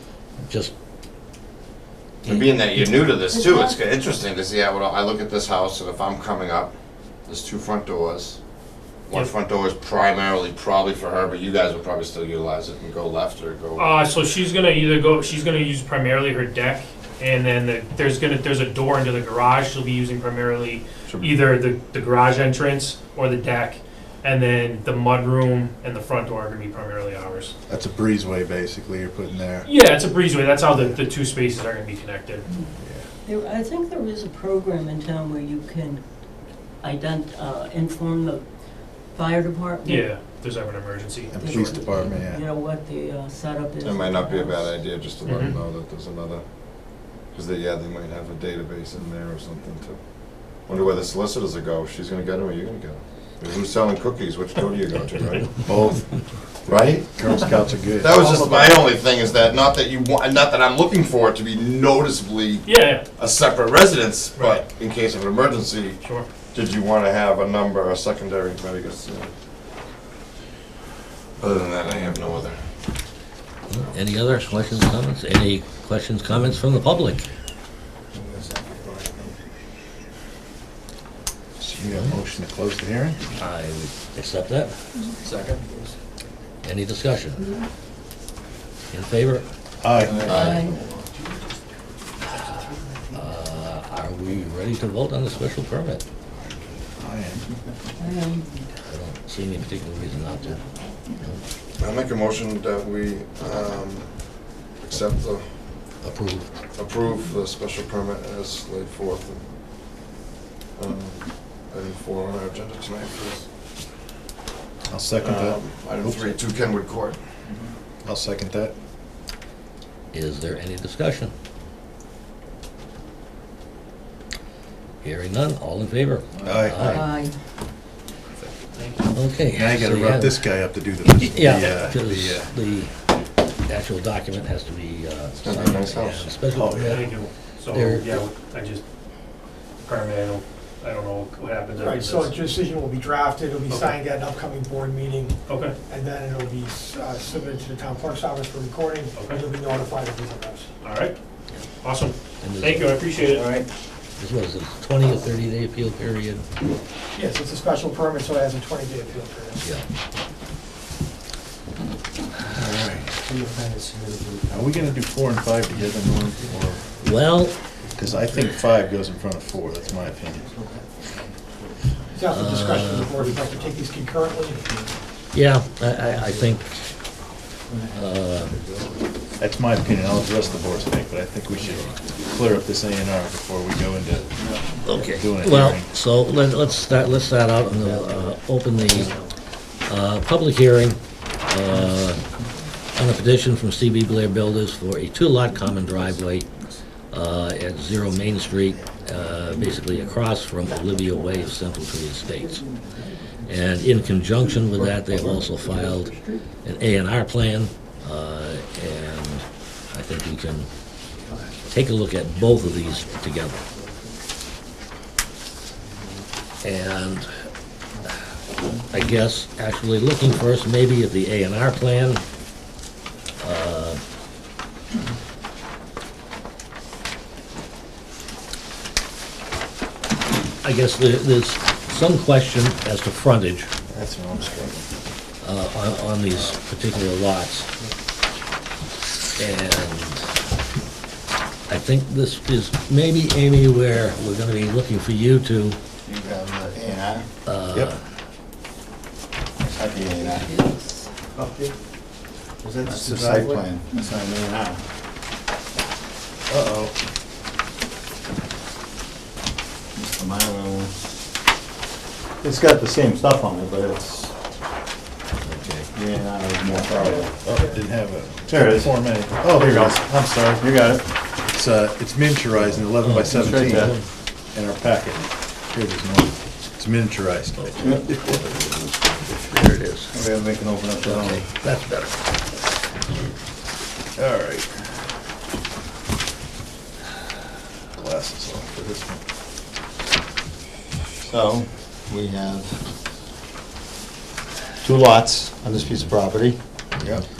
just. And being that you're new to this too, it's interesting to see how, it all- I look at this house and if I'm coming up, there's two front doors. One Yeah. front door is primarily probably for her, but you guys would probably still utilize it and go left or go. Uh, so she's gonna either go, she's gonna use primarily her deck, and then the, there's gonna, there's a door into the garage, she'll be using primarily either the, the garage entrance or the deck, and then the mudroom and the front door are gonna be primarily ours. That's a breezeway, basically, you're putting there. Yeah, it's a breezeway, that's how the, the two spaces are gonna be connected. There, I think there is a program in town where you can ident, uh, inform the fire department. Yeah, if there's ever an emergency. And police department, yeah. You know, what the uh, setup is. It might not be a bad idea just to let them Mhm. know that there's another, because they, yeah, they might have a database in there or something too. Wonder where the solicitors will go, she's gonna get them or you're gonna get them? Who's selling cookies, which door do you go to, right? Both Right? Girl Scouts are good. That was just my only thing is that, not that you want, not that I'm looking for it to be noticeably Yeah, a separate residence, but Right. in case of an emergency, yeah, sure. did you want to have a number, a secondary, I guess? uh, Other than that, I have no other. Any other questions, comments? Any questions, comments from the public? So you got a motion to close the hearing? I would accept that. Second. Any discussion? In favor? Aye. Aye. Uh, Are we ready to vote on the special permit? I am. Um, I don't see any particular reason not to. I'll make a motion that we um, accept the, Approve. approve the special permit as laid forth. um, Item four on our agenda tonight, please. I'll second that. Um, Item three, two Kenwood Court. I'll second that. Is there any discussion? Hearing none, all in favor? Aye. Aye. Okay. Now you gotta so rub have- this guy up to do the, the, Yeah, uh, because the, uh, the actual document has to be uh, gonna signed. be a nice house. and Special Oh, yeah. permit Thank you. So, There- yeah, I just, permit, I don't, I don't know what happens after Right, so a this. decision will be drafted, it'll be Okay. signed at an upcoming board meeting, Okay, and then it'll be uh, submitted to the town clerk's office for recording, Okay. and you'll be notified of these events. all right. Awesome. and there's- Thank you, I appreciate it. right. This was a 20 or 30 day appeal period. Yes, it's a special permit, so it has a 20-day appeal period. Yeah. all right. Are we gonna do four and five together, Norm, or, Well, because I think five goes in front of four, that's my opinion. It's out for discussion of the board, if I could take these concurrently. yeah, I, I, I think, uh, That's my opinion, I'll address the board's thing, but I think we should clear up this A and R before we go into okay. doing it. Well, so let, let's start, let's start out and, uh, open the, uh, public hearing, uh, on a petition from CB Blair Builders for a two-lot common driveway, uh, at Zero Main Street, uh, basically across from Olivia Way of Central Tree Estates. And in conjunction with that, they've also filed an A and R plan, uh, and I think we can take a look at both of these together. And I guess actually looking first maybe at the A and R plan. uh, I guess there- there's some question as to frontage That's what I'm struggling. uh, on, on these particular lots. And I think this is maybe, Amy, where we're gonna be looking for you to, You have the A and R, Yep. uh, not the A and R. Yes. That's the site plan, that's not an A and R. Uh-oh, It's the Mylar one. It's got the same stuff on it, but it's, okay. the A and R is more thorough. oh, it didn't have a. There it is. Form A. Oh, there you go. I'm sorry. You got it. It's, uh, it's miniaturized in eleven by right seventeen there. in our packet. Here it is, Norm. It's miniaturized. There it is. Maybe we can open up the Okay, own. that's better. All right. Glasses off for this one. So, we have two lots on this piece of property. Yeah.